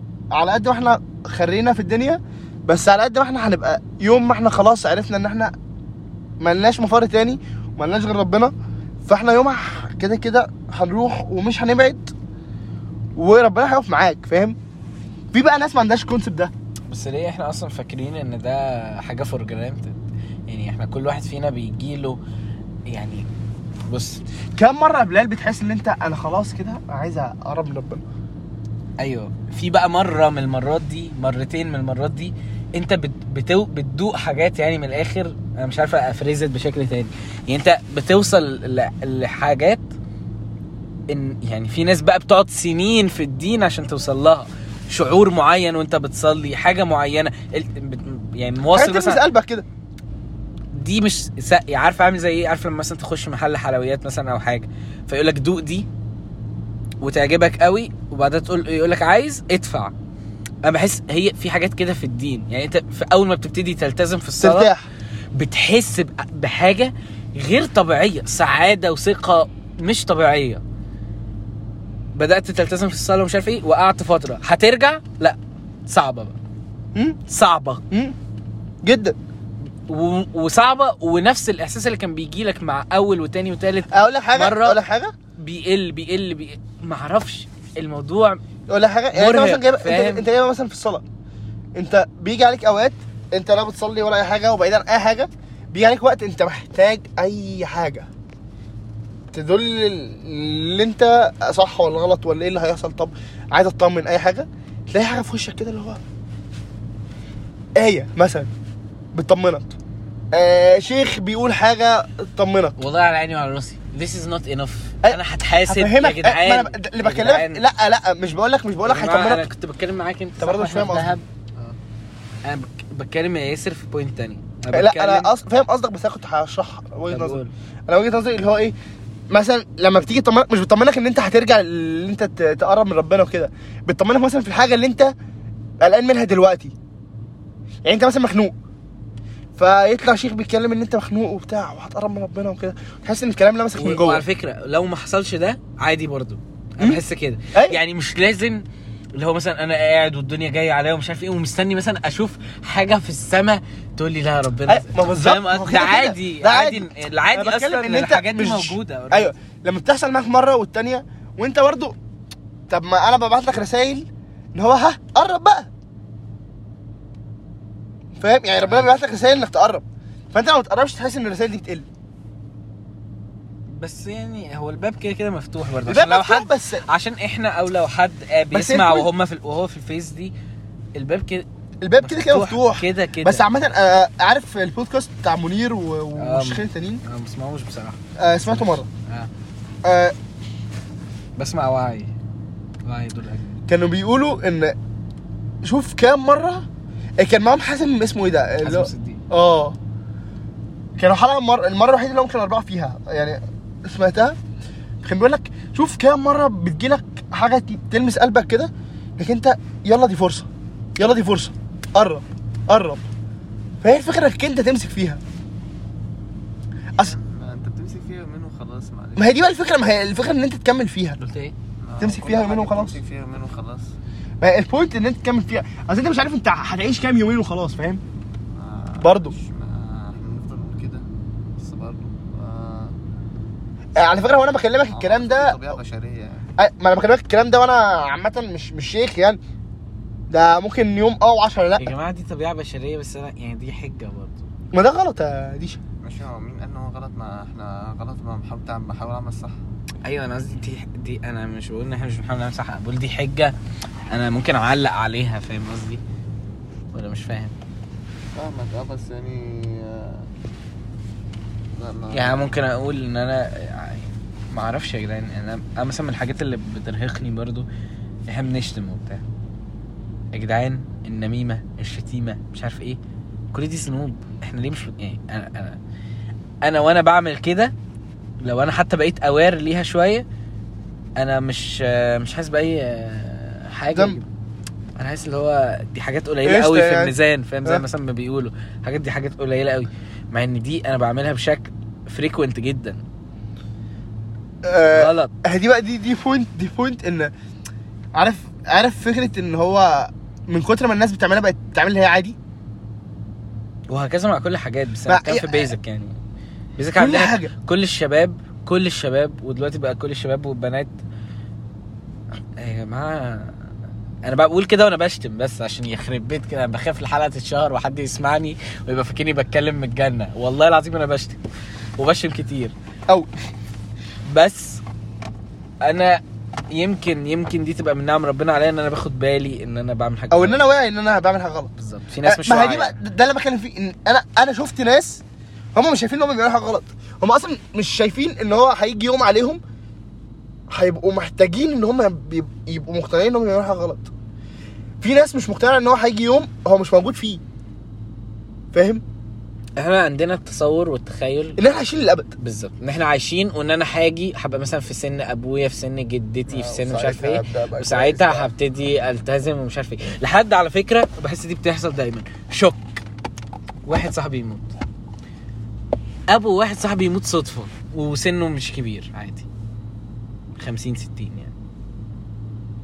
على قد ما احنا خرينا في الدنيا بس على قد ما احنا هنبقى يوم ما احنا خلاص عرفنا ان احنا ملناش مفر تاني وملناش غير ربنا فاحنا يوم ح- كده كده هنروح ومش هنبعد وربنا هيقف معاك فاهم في بقى ناس ما عندهاش الكونسيبت ده بس ليه احنا اصلا فاكرين ان ده حاجه فور جرانتد يعني احنا كل واحد فينا بيجيله يعني بص كم مره يا بلال بتحس ان انت انا خلاص كده عايز اقرب من ربنا ايوه في بقى مره من المرات دي مرتين من المرات دي انت بت بتو بتدوق حاجات يعني من الاخر انا مش عارف افريزت بشكل تاني يعني انت بتوصل ل- لحاجات ان يعني في ناس بقى بتقعد سنين في الدين عشان توصل لها شعور معين وانت بتصلي حاجه معينه ال- بت- يعني حاجات مواصل تلمس مثلا قلبك كده دي مش سا... عارف عامل زي ايه عارف لما مثلا تخش محل حلويات مثلا او حاجه فيقول لك دوق دي وتعجبك قوي وبعدها تقول يقول لك عايز ادفع انا بحس هي في حاجات كده في الدين يعني انت في اول ما بتبتدي تلتزم في الصلاه ترتاح بتحس ب- بحاجه غير طبيعيه سعاده وثقه مش طبيعيه بدات تلتزم في الصلاه ومش عارف ايه وقعدت فتره هترجع لا صعبه بقى مم. صعبه مم. جدا و... وصعبه ونفس الاحساس اللي كان بيجي لك مع اول وتاني وتالت اقول لك حاجه مرة. اقول لك حاجه بيقل بيقل بيقل معرفش الموضوع ولا حاجه يعني انت مرهق، مثلا جايب انت, فاهم؟ انت جايبها مثلا في الصلاه انت بيجي عليك اوقات انت لا بتصلي ولا اي حاجه وبعيد عن اي حاجه بيجي عليك وقت انت محتاج اي حاجه تدل اللي انت صح ولا غلط ولا ايه اللي هيحصل طب عايز اطمن اي حاجه تلاقي حاجه في وشك كده اللي هو ايه مثلا بتطمنك آه شيخ بيقول حاجه تطمنك والله على عيني وعلى راسي this is not enough أي- انا هتحاسب يا هفهمك آه، ما جدعان انا ب- اللي يا بكلمك جدعان. لا لا مش بقول لك مش بقول لك يا جماعة، انا هيطمنك كنت بتكلم معاك انت برضه مش صح، فاهم إحنا قصدي. دهب. انا بك- بتكلم يا ياسر في بوينت تاني لا انا أص... فاهم قصدك بس انا كنت هشرح وجهه نظري انا وجهه نظري اللي هو ايه مثلا لما بتيجي تطمنك مش بتطمنك ان انت هترجع اللي انت ت- تقرب من ربنا وكده بتطمنك مثلا في الحاجه اللي انت قلقان منها دلوقتي يعني انت مثلا مخنوق فيطلع شيخ بيتكلم ان انت مخنوق وبتاع وهتقرب من ربنا وكده تحس ان الكلام لمسك من وعلى جوه فكره لو ما حصلش ده عادي برضه انا مم. بحس كده أي. يعني مش لازم اللي هو مثلا انا قاعد والدنيا جايه عليا ومش عارف ايه ومستني مثلا اشوف حاجه في السما تقول لي لا يا ربنا أي، ما بالظبط، فاهم؟ ما هو كده ده كده. عادي ده عادي أنا العادي بتكلم اصلا إن ان أنت الحاجات دي مش- موجوده ايوه لما بتحصل معاك مره والتانيه وانت برضو طب ما انا ببعت لك رسائل ان هو ها قرب بقى فاهم يعني أيوة. ربنا بيبعت لك رسائل انك تقرب فانت لو ما تقربش تحس ان الرسائل دي بتقل بس يعني هو الباب كده كده مفتوح برضه الباب عشان لو مفتوح حد بس عشان احنا او لو حد آه، بيسمع البوينت- وهم في ال- وهو في الفيس دي الباب كده الباب كده كده مفتوح كده كده بس عامة آه، عارف البودكاست بتاع منير و- و- آه. وشيخين تانيين انا ما بسمعوش بصراحه آه، سمعته مرة آه. آه، بسمع وعي وعي دول أجمل. كانوا بيقولوا ان شوف كام مرة آه، كان معاهم حازم اسمه ايه ده؟ اللي حازم هو- صديق اه كانوا حلقة مرة المرة الوحيدة اللي هم كانوا أربعة فيها يعني سمعتها كان بيقول لك شوف كام مرة بتجيلك حاجة تلمس قلبك كده انك انت يلا دي فرصة يلا دي فرصة قرب قرب فهي الفكرة انك انت تمسك فيها أصل ما انت بتمسك فيها يومين وخلاص معلش ما هي دي بقى الفكره ما هي الفكره ان انت تكمل فيها قلت ايه؟ ما تمسك كل فيها يومين حاجة وخلاص. تمسك فيها يومين وخلاص ما هي البوينت ان انت تكمل فيها اصل انت مش عارف انت هتعيش كام يومين وخلاص فاهم ما- برضو. مش- ما احنا بنفضل نقول كده بس برضه ما- آه، على فكره وانا بكلمك الكلام ده طبيعه بشريه يعني آه، ما انا بكلمك الكلام ده وانا عامه مش مش شيخ يعني ده ممكن يوم اه و10 يا لا جماعه دي طبيعه بشريه بس انا يعني دي حجه برضه ما ده غلط يا ديشا ماشي هو مين قال ان هو غلط ما احنا غلط ما بنحاول تعمل- بحاول اعمل صح ايوه انا قصدي دي دي انا مش بقول ان احنا مش بنحاول نعمل صح أنا بقول دي حجه انا ممكن اعلق عليها فاهم قصدي ولا مش فاهم فاهمك اه بس يعني آه، لا ما يعني ممكن اقول ان انا يعني ما اعرفش يا جدعان يعني انا انا مثلا من الحاجات اللي بترهقني برضو إن احنا بنشتم وبتاع يا جدعان النميمه الشتيمه مش عارف ايه كل دي ذنوب احنا ليه مش يعني انا انا انا وانا بعمل كده لو انا حتى بقيت اوير ليها شويه انا مش مش حاسس باي حاجه ذنب. انا حاسس اللي هو دي حاجات قليله قشطة قوي في يعني. الميزان فاهم زي آه. مثلا ما بيقولوا حاجات دي حاجات قليله قوي مع ان دي انا بعملها بشكل فريكوينت جدا آه، غلط آه، دي بقى دي دي بوينت دي بوينت ان عارف عارف فكره ان هو من كتر ما الناس بتعملها بقت بتعملها هي عادي وهكذا مع كل الحاجات بس مع- آه. انا بتكلم في بيزك يعني بيزك كل عندنا حاجه كل الشباب كل الشباب ودلوقتي بقى كل الشباب والبنات يا جماعه انا بقى بقول كده وانا بشتم بس عشان يخرب بيت كده انا بخاف الحلقه تتشهر وحد يسمعني ويبقى فاكرني بتكلم من الجنه والله العظيم انا بشتم وبشتم كتير أوي. بس انا يمكن يمكن دي تبقى من نعم ربنا عليا ان انا باخد بالي ان انا بعمل حاجه او ان انا غلط. واعي ان انا بعمل حاجه غلط بالظبط في ناس مش أه، آه، ما هي دي واعيه بقى ده اللي بتكلم فيه ان انا انا شفت ناس هم مش شايفين ان هم بيعملوا حاجه غلط هم اصلا مش شايفين ان هو هيجي يوم عليهم هيبقوا محتاجين ان هم بيب- يبقوا مقتنعين ان هم بيعملوا حاجه غلط في ناس مش مقتنعه ان هو هيجي يوم هو مش موجود فيه فاهم احنا عندنا التصور والتخيل ان احنا عايشين للابد بالظبط ان احنا عايشين وان انا هاجي هبقى مثلا في سن ابويا في سن جدتي أه، في سن مش عارف ايه وساعتها هبتدي التزم ومش عارف ايه لحد على فكره بحس دي بتحصل دايما شوك واحد صاحبي يموت ابو واحد صاحبي يموت صدفه وسنه مش كبير عادي 50 60 يعني